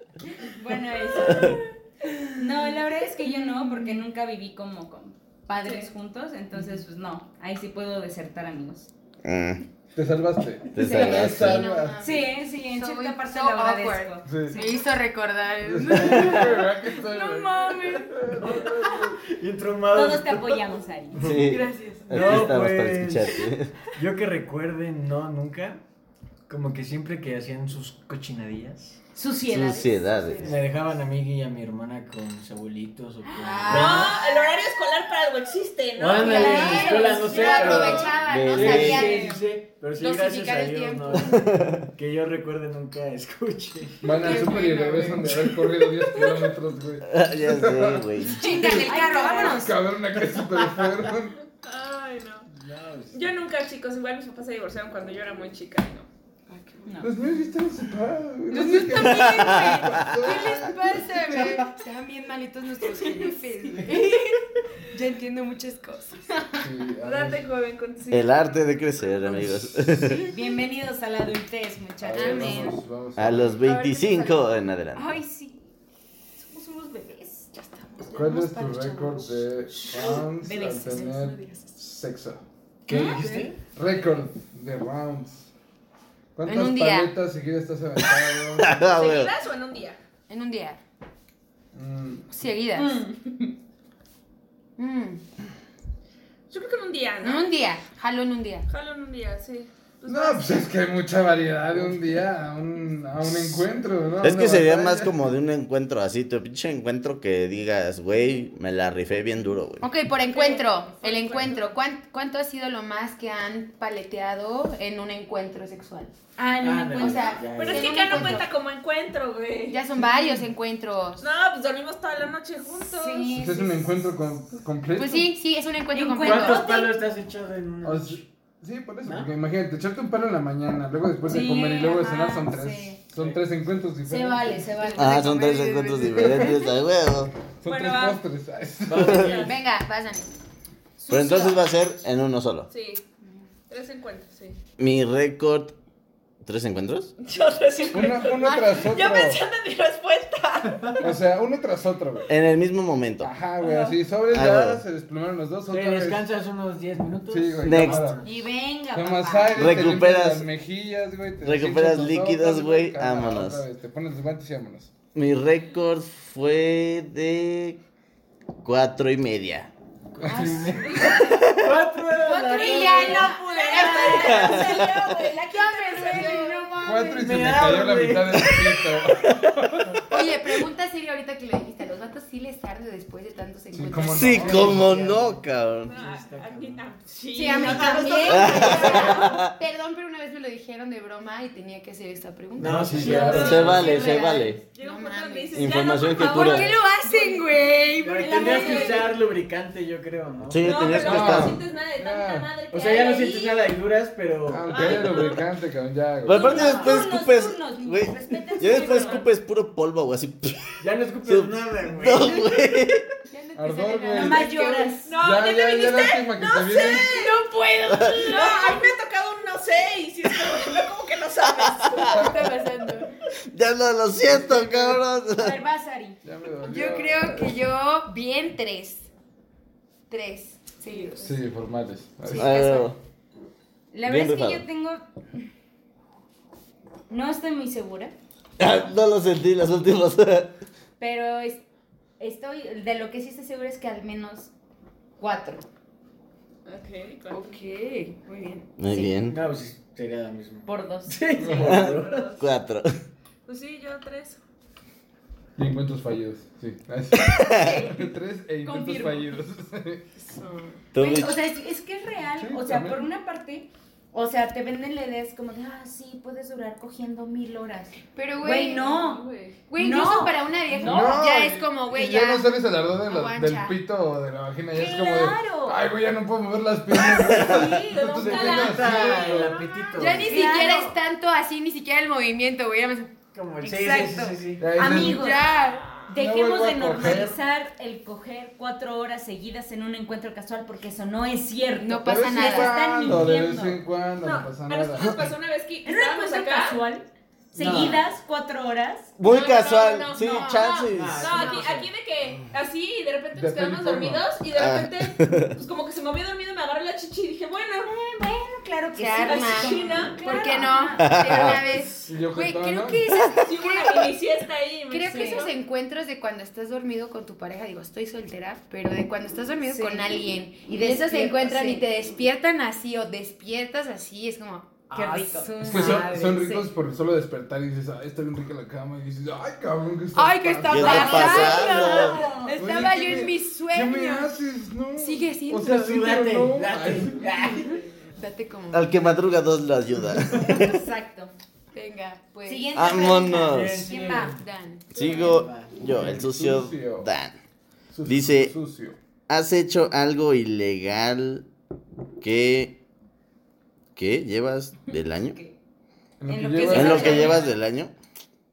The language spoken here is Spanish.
Bueno, eso. No, la verdad es que yo no, porque nunca viví como con padres juntos, entonces pues no, ahí sí puedo desertar amigos. Mm, Te salvaste. Te Te Sí, salvaste. no salvaste. mames. Sí, sí, en So cierta we- parte so lo agradezco. awkward. Sí. Me hizo recordar. ¿Verdad que estoy, No güey? mames. Bien traumado. Todos te apoyamos, Ari. Sí. Gracias. Aquí No, estamos para pues. escucharte. Yo que recuerde, no, nunca. Como que siempre que hacían sus cochinadillas, Suciedad. Suciedades. me dejaban a mí y a mi hermana con mis abuelitos o con. Ah. No, el horario escolar para algo existe, ¿no? Ándale, en la escuela, no Yo sé. pero- aprovechaba, no Sí, sabía. eh, Sí, sí, sí, pero sí, gracias Dosificar a el Dios, tiempo. no. Que yo recuerde, nunca escuché. Van al Qué súper y bueno, regresan de güey. haber corrido 10 kilómetros, güey. ya sé, güey. Chinga en el Ay, carro, cabrón. vámonos. Cabrón, acá es súper enfermo. Ay, no. No, sí. Yo nunca, chicos, igual mis papás se divorciaron cuando yo era muy chica, ¿no? No. Los míos ya estaban separados, güey. No sé Nosotros qué también, güey. pasó. ¿Qué les pasa, güey? Están bien malitos nuestros jefes, güey. Ya entiendo muchas cosas. Sí, a ver. Date joven con sí. El arte de crecer, amigos. Bienvenidos a la adultez, A muchachos. ver, Amén. vamos, vamos. A los ver, 25 en adelante. Ay, sí. Somos unos bebés. Ya estamos. ¿Cuál Vamos es tu para los récord chavos. de rounds De al veces, no tener digas eso. sexo? ¿Qué dijiste? Récord de rounds. ¿Cuántas En un día. paletas seguidas estás aventado? Ah, huevo. ¿Seguidas o en un día? En un día. Mm, Seguidas. Mm. Yo creo que en un día, En ¿no? un día. Jalo en un día. Jalo en un día, sí. Pues No, vas. pues es que hay mucha variedad de un día a un, a un encuentro, ¿no? Es Una que sería batalla. más como de un encuentro así, tu pinche encuentro que digas, güey, me la rifé bien duro, güey. Ok, por encuentro. por El encuentro. encuentro. ¿Cuán- ¿Cuánto ha sido lo más que han paleteado en un encuentro sexual? Ah, no, Ah, no no, O cuenta. sea, ya, Pero es en que un acá no encuentro. cuenta como encuentro, güey. Ya son varios encuentros. No, pues dormimos toda la noche juntos. Sí. Pues es un encuentro com- completo. Pues sí, sí, es un encuentro Encuentro. completo. ¿Cuántos palos te has echado en una O noche? sea, sí, por eso. ¿No? Porque imagínate, echarte un palo en la mañana, luego después de Sí, comer y luego de ajá, cenar son tres. sí. Son Sí. tres encuentros Se diferentes. vale, se vale. Ah, son tres encuentros diferentes, a huevo. Son Bueno, tres va. postres. ay, sí. Venga, pásame. Pero entonces va a ser en uno solo. Sí. Tres encuentros, sí. Mi récord. ¿Tres encuentros? Yo tres Uno, encuentros. uno tras otro. Yo pensando en mi respuesta. O sea, uno tras otro, güey. En el mismo momento. Ajá, güey, así sobre Ah, ya güey. se desplumaron los dos Te otra vez. descansas unos 10 minutos. Sí, güey. Next. cámara. Y venga, Tomas papá. aire, te limpias Recuperas- las mejillas, güey. te recuperas deshinchas los líquidos, ojos, güey, cámara, otra vámonos. vez, Te pones los guantes y vámonos. Mi récord fue de cuatro y media. Ah, Cuatro era la Cuatro y regla. ya no pude. La quinta me salió, güey. La quinta me salió. Cuatro y se me me cayó la abre. mitad del pito. Oye, pregunta seria ahorita que le dijiste, ¿a los vatos sí les tarde después de tantos encuentros? ¿cómo no? Sí, cómo Sí, no, cabrón. No, a- a mí tam- Sí, a mí ah, no, también. nosotros- Perdón, pero una vez me lo dijeron de broma y tenía que hacer esta pregunta. No, sí, Sí, sí. claro. Se vale, Sí, se real. vale. Llega un punto No donde mames. dices, Información ya, no, que por cura. Pues, favor, lo hacen, güey? Pero Por el tendrías amor de que Dios. usar lubricante, yo creo, ¿no? Sí. No, tenías pero que no estar. sientes nada de tanta Ah. madre que O sea, ya hay no ahí. sientes nada de duras, pero. Aunque haya lubricante, cabrón, ya. Pero güey. aparte Turnos, después turnos, escupes. turnos, güey, respeta ya el después turno. escupes puro polvo, güey, así. Ya no Sí. escupes nada, güey. No, güey. Ya no te Ardor, sale güey. nada. Nomás lloras. No, ya, ¿te ya, ya, viniste? lástima que te vienen. No puedo. No, a mí me ha tocado un no sé y si es como, no, como que no sabes. ¿Qué está pasando? Ya no lo siento, cabrón. A ver, vas, Ari. Ya me dolió. Yo creo que yo, bien tres. Tres seguidos. Sí, formales. Sí. A ver, La Bien verdad es que rifado. yo tengo. No estoy muy segura, ah, No lo sentí las últimas. Yo pero es- estoy. De lo que sí estoy segura es que al menos cuatro. Ok, Ok, muy bien. Muy Sí. bien. No, pues sí, sería lo mismo. Por dos. Sí, sí, por favor. Cuatro. Pues sí, yo tres. Y encuentros fallidos. Sí. Tres e intentos Confirmo. fallidos. Tú, Güey, Mitch. Pues, o sea, es, es que es real. Sí, o sea, también. por una parte, o sea, te venden la idea es como de, ah, sí, puedes durar cogiendo mil horas. Pero, güey. Güey, no. Güey. Güey, No. incluso para una vieja. No, ya y- es como, güey, y ya. Ya no sales al ardor de la- del Aguancha. pito o de la vagina. Ya es como ¡Claro! de. Ay, güey, ya no puedo mover las piernas. Sí, Tú te Se te nunca quedas la- nota el apetito. Ya ni Claro. siquiera es tanto así, ni siquiera el movimiento, güey. Ya me- Como el Exacto. Sí, sí, sí, sí. Ya dices, Amigo. Ya. Dejemos vuelvo de a coger. normalizar el coger cuatro horas seguidas en un encuentro casual porque eso no es cierto. No de pasa vez en nada. cuando, De vez mintiendo. en cuando, no, No, pasa a nosotros nos nada. pasó una vez que En un estábamos encuentro acá. casual, seguidas cuatro horas. Muy No, no, casual. no, no, sí, no, chances. No, aquí, aquí de que así y de repente nos De quedamos peli porno. dormidos y de Ah. repente, pues como que se movió dormido, me agarró la chichi y dije, bueno, Bueno, claro que Se sí. arma. así como- Claro. ¿Por qué no? Pero una vez. Y yo Güey, contaba, creo ¿no? que esas sí hubo una mini siesta ahí. me Creo que dice, esos encuentros de cuando estás dormido con tu pareja, digo, estoy soltera, pero de cuando estás dormido Sí. con alguien Y y de esos se despiertas, encuentran sí. y te despiertan así o despiertas así, es como, Qué "Ah, rico". su Es que son, madre, son sí. ricos por solo despertar y dices, ay, está bien rica la cama. Y dices, ay, cabrón, ¿qué está Ay, ¿qué está ¿Qué está pasando? pasando? Estaba Oye, yo ¿qué en me- mi ¿Qué me sueño. haces? No. Sigue O siendo. sea, sí, Date, pero no. date. Date como. Al que madruga dos lo ayuda. Exacto. Venga, pues. Siguiente. Vámonos. pregunta. ¿Quién va? Dan. Sigo yo, el sucio Sucio. Dan. Sucio, Dice- Sucio. ¿Has hecho algo ilegal que... ¿Qué? ¿Llevas del año? En En lo lo que que llevas. se- ¿En lo que llevas del año?